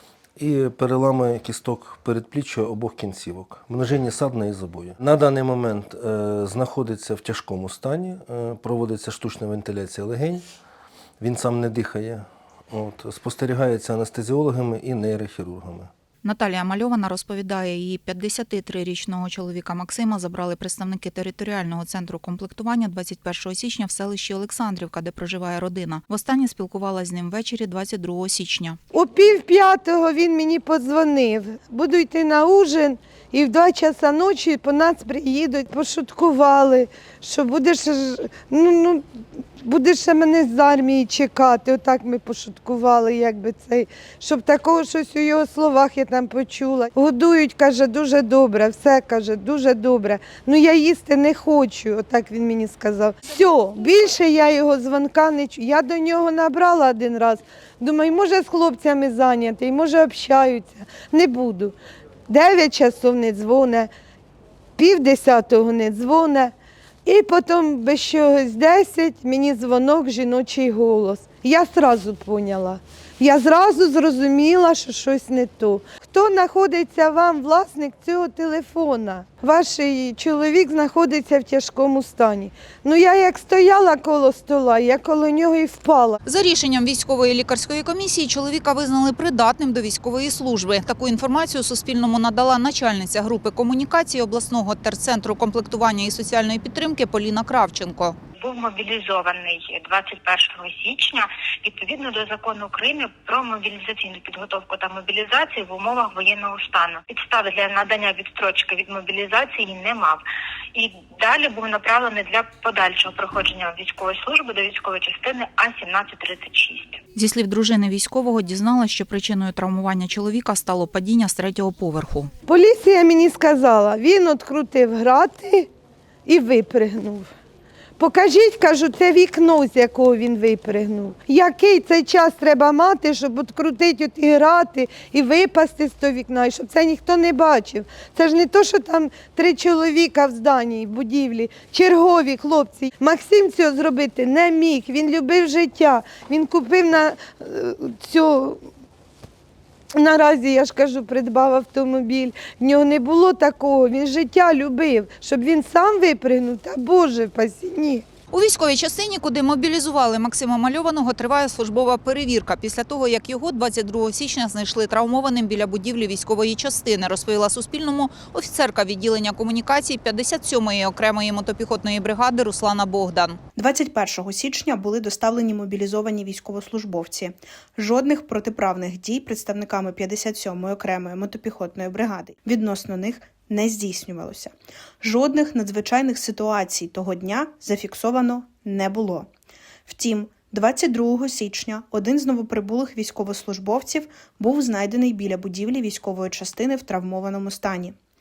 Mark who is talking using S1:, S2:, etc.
S1: і перелами кісток передпліччя обох кінцівок, множинні садна і забої. На даний момент е, знаходиться в тяжкому стані, е, проводиться штучна вентиляція легень, він сам не дихає. От, спостерігається анестезіологами і нейрохірургами.
S2: Наталія Мальована розповідає, її 53-річного чоловіка Максима забрали представники територіального центру комплектування 21 січня в селищі Олександрівка, де проживає родина. Востаннє спілкувалася з ним ввечері 22 січня.
S3: У пів п'ятого він мені подзвонив. Буду йти на ужин, і в два часа ночі по нас приїдуть, пошуткували, що будеш, ну, ну, будеш мене з армії чекати. Отак ми пошуткували, якби цей, щоб такого щось у його словах я там почула. Годують, каже, дуже добре, все каже, дуже добре. Ну я їсти не хочу, отак він мені сказав. Все, більше я його дзвонка не чую. Я до нього набрала один раз. Думаю, може з хлопцями зайнятий, може общаються. Не буду. Дев'ять часов не дзвоне, пів десятого не дзвоне. І потім без чогось десять мені дзвонок, жіночий голос. Я зразу поняла. Я зразу зрозуміла, що щось не то. Хто знаходиться вам власник цього телефона? Ваш е, чоловік знаходиться в тяжкому стані. Ну я як стояла коло стола, я коло нього і впала.
S2: За рішенням військової лікарської комісії чоловіка визнали придатним до військової служби. Таку інформацію Суспільному надала начальниця групи комунікації обласного терцентру комплектування і соціальної підтримки Поліна Кравченко.
S4: Був мобілізований 21 січня відповідно до закону України про мобілізаційну підготовку та мобілізацію в умовах воєнного стану. Підстави для надання відстрочки від мобілізації не мав і далі був направлений для подальшого проходження військової служби до військової частини А 1736
S2: Зі слів дружини військового дізналась, що причиною травмування чоловіка стало падіння з третього поверху.
S3: Поліція мені сказала, він открутив грати і випригнув. Покажіть, кажу, це вікно, з якого він випригнув. Який цей час треба мати, щоб открутити ті грати і випасти з того вікна, і щоб це ніхто не бачив. Це ж не то, що там три чоловіка в зданні, в будівлі, чергові хлопці. Максим цього зробити не міг. Він любив життя. Він купив на е, цю Наразі я ж кажу, придбав автомобіль. В нього не було такого. Він життя любив, щоб він сам випригнув. Та Боже, пасі, ні.
S2: У військовій частині, куди мобілізували Максима Мальованого, триває службова перевірка після того, як його 22 січня знайшли травмованим біля будівлі військової частини, розповіла Суспільному офіцерка відділення комунікацій 57-ї окремої мотопіхотної бригади Руслана Богдан.
S5: 21 січня були доставлені мобілізовані військовослужбовці. Жодних протиправних дій представниками 57-ї окремої мотопіхотної бригади відносно них не здійснювалося. Жодних надзвичайних ситуацій того дня зафіксовано не було. Втім, 22 січня один з новоприбулих військовослужбовців був знайдений біля будівлі військової частини в травмованому стані.